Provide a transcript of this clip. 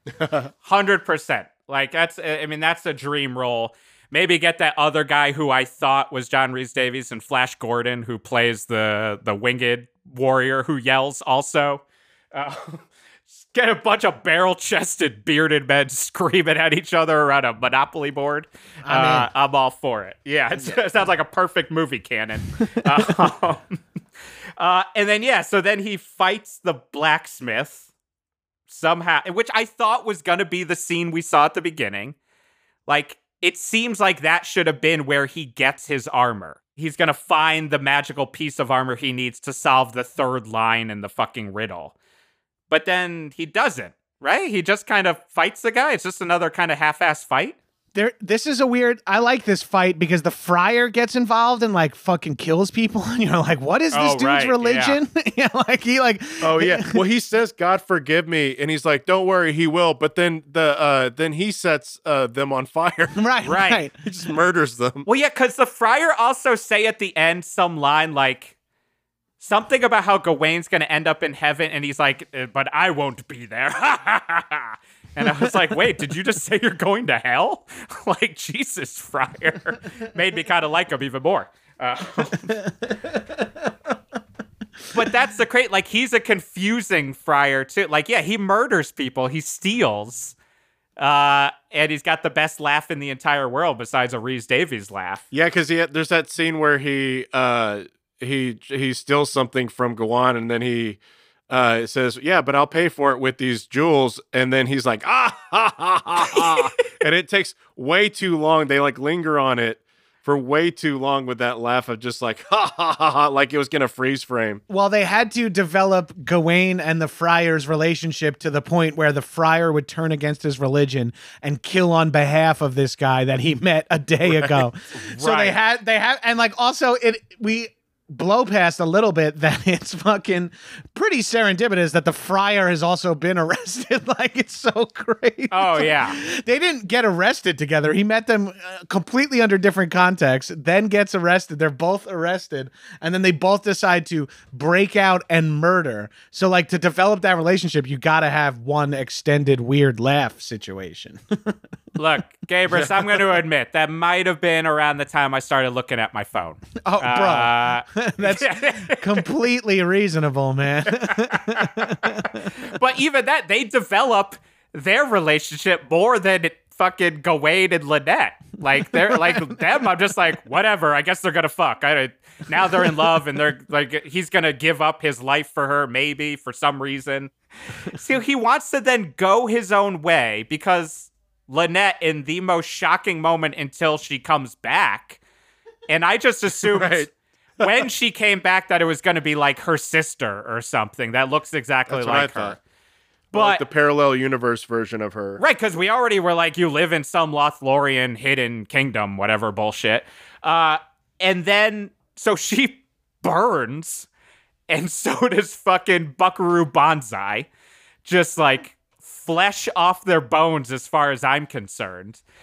hundred percent. Like that's, I mean, that's a dream role. Maybe get that other guy who I thought was John Rhys-Davies and Flash Gordon, who plays the the winged warrior who yells. Also, uh, get a bunch of barrel chested, bearded men screaming at each other around a Monopoly board. I'm uh. I'm all for it. Yeah, it sounds like a perfect movie canon. um, uh, and then yeah, so then he fights the blacksmith somehow, which I thought was gonna be the scene we saw at the beginning. Like it seems like that should have been where he gets his armor. He's gonna find the magical piece of armor he needs to solve the third line in the fucking riddle. But then he doesn't, right? He just kind of fights the guy. It's just another kind of half-ass fight. There this is a weird I like this fight because the friar gets involved and like fucking kills people and you're like what is this Oh, dude's right, yeah. religion? yeah, like he like Oh yeah. Well, he says, "God forgive me," and he's like, "Don't worry, he will." But then the uh, then he sets uh, them on fire. right, Right. right. he just murders them. Well, yeah, because the friar also say at the end some line like something about how Gawain's going to end up in heaven, and he's like, "Uh, "But I won't be there." and I was like, "Wait, did you just say you're going to hell?" like Jesus, friar made me kind of like him even more. Uh, but that's the great. Like he's a confusing friar too. Like yeah, he murders people. He steals. Uh, and he's got the best laugh in the entire world besides a Rhys-Davies laugh. Yeah, because he there's that scene where he uh he he steals something from Gawain and then he uh says, "Yeah, but I'll pay for it with these jewels." And then he's like, "Ah ha ha ha!" ha. and it takes way too long. They like linger on it for way too long with that laugh of just like ha ha ha ha, like it was gonna freeze frame. Well, they had to develop Gawain and the friar's relationship to the point where the friar would turn against his religion and kill on behalf of this guy that he met a day ago. So they had they have and like also it we blow past a little bit that it's fucking pretty serendipitous that the friar has also been arrested. like it's so crazy. Oh yeah. They didn't get arrested together. He met them uh, completely under different contexts, then gets arrested. They're both arrested, and then they both decide to break out and murder. So, like, to develop that relationship, you got to have one extended weird laugh situation. Look, Gabrus, I'm going to admit that might have been around the time I started looking at my phone. oh, Uh, bro. That's completely reasonable, man. but even that, they develop their relationship more than fucking Gawain and Lynette. Like they're like them. I'm just like whatever. I guess they're gonna fuck. I now they're in love and they're like he's gonna give up his life for her maybe for some reason. So he wants to then go his own way because Lynette in the most shocking moment until she comes back, and I just assumed. Right. when she came back, that it was going to be like her sister or something that looks exactly That's what I like her. But like the parallel universe version of her. Right, because we already were like, you live in some Lothlorien hidden kingdom, whatever bullshit. Uh, and then so she burns, and so does fucking Buckaroo Banzai. Just like flesh off their bones, as far as I'm concerned.